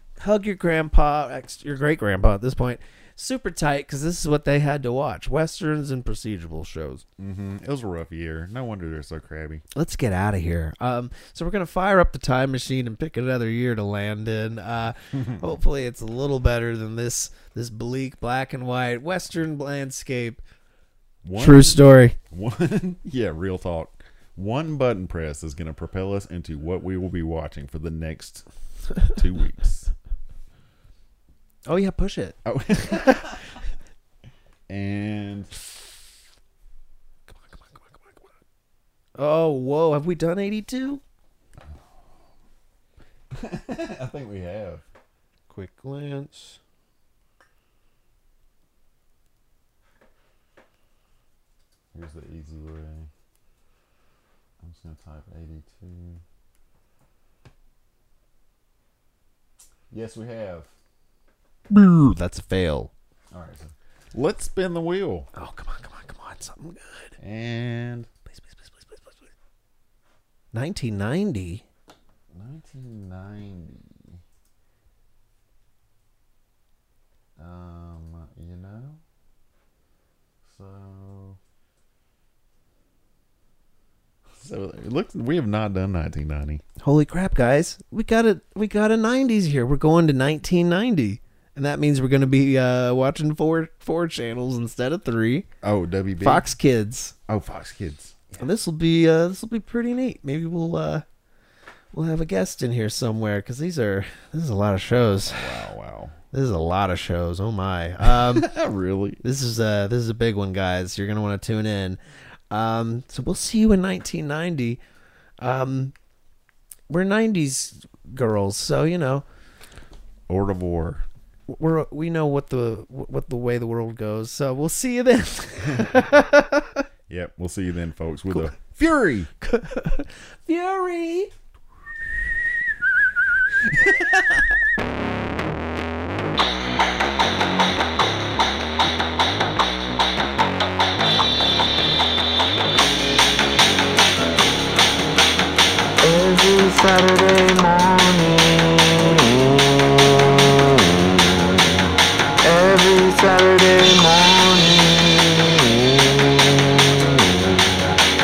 hug your grandpa, ex- your great grandpa at this point, super tight because this is what they had to watch: westerns and procedural shows. Mm, It was a rough year. No wonder they're so crabby. let's get out of here. Um, so we're gonna fire up the time machine and pick another year to land in. Uh, hopefully, it's a little better than this this bleak black and white Western landscape. One, story. One. Yeah. Real talk. One button press is going to propel us into what we will be watching for the next two weeks. Oh yeah, push it. Oh. and Oh whoa, have we done eighty two? I think we have. Quick glance. Here's the easy way. I'm just gonna type 82. Yes, we have. Boo, that's a fail. All right. So let's spin the wheel. Oh come on, come on, come on, something good. And Please, please, please, please, please, please, please. Nineteen ninety. 1990. Um, you know. So. So it looks we have not done 1990. Holy crap, guys. We got a we got a nineties here. We're going to nineteen ninety. And that means we're gonna be uh, watching four four channels instead of three. Oh, WB. Fox Kids. Oh, Fox Kids. And this will be uh, this will be pretty neat. Maybe we'll uh, we'll have a guest in here somewhere because these are this is a lot of shows. Wow, This is a lot of shows. Oh my! Um, wow. really? this is uh this is a big one, guys. You're gonna want to tune in. Um, so we'll see you in 1990. Um, we're 90s girls, so you know Ortivore. we're we know what the what the way the world goes. So we'll see you then. Yep, we'll see you then, folks. With a fury. Fury. Every Saturday morning. Every Saturday morning.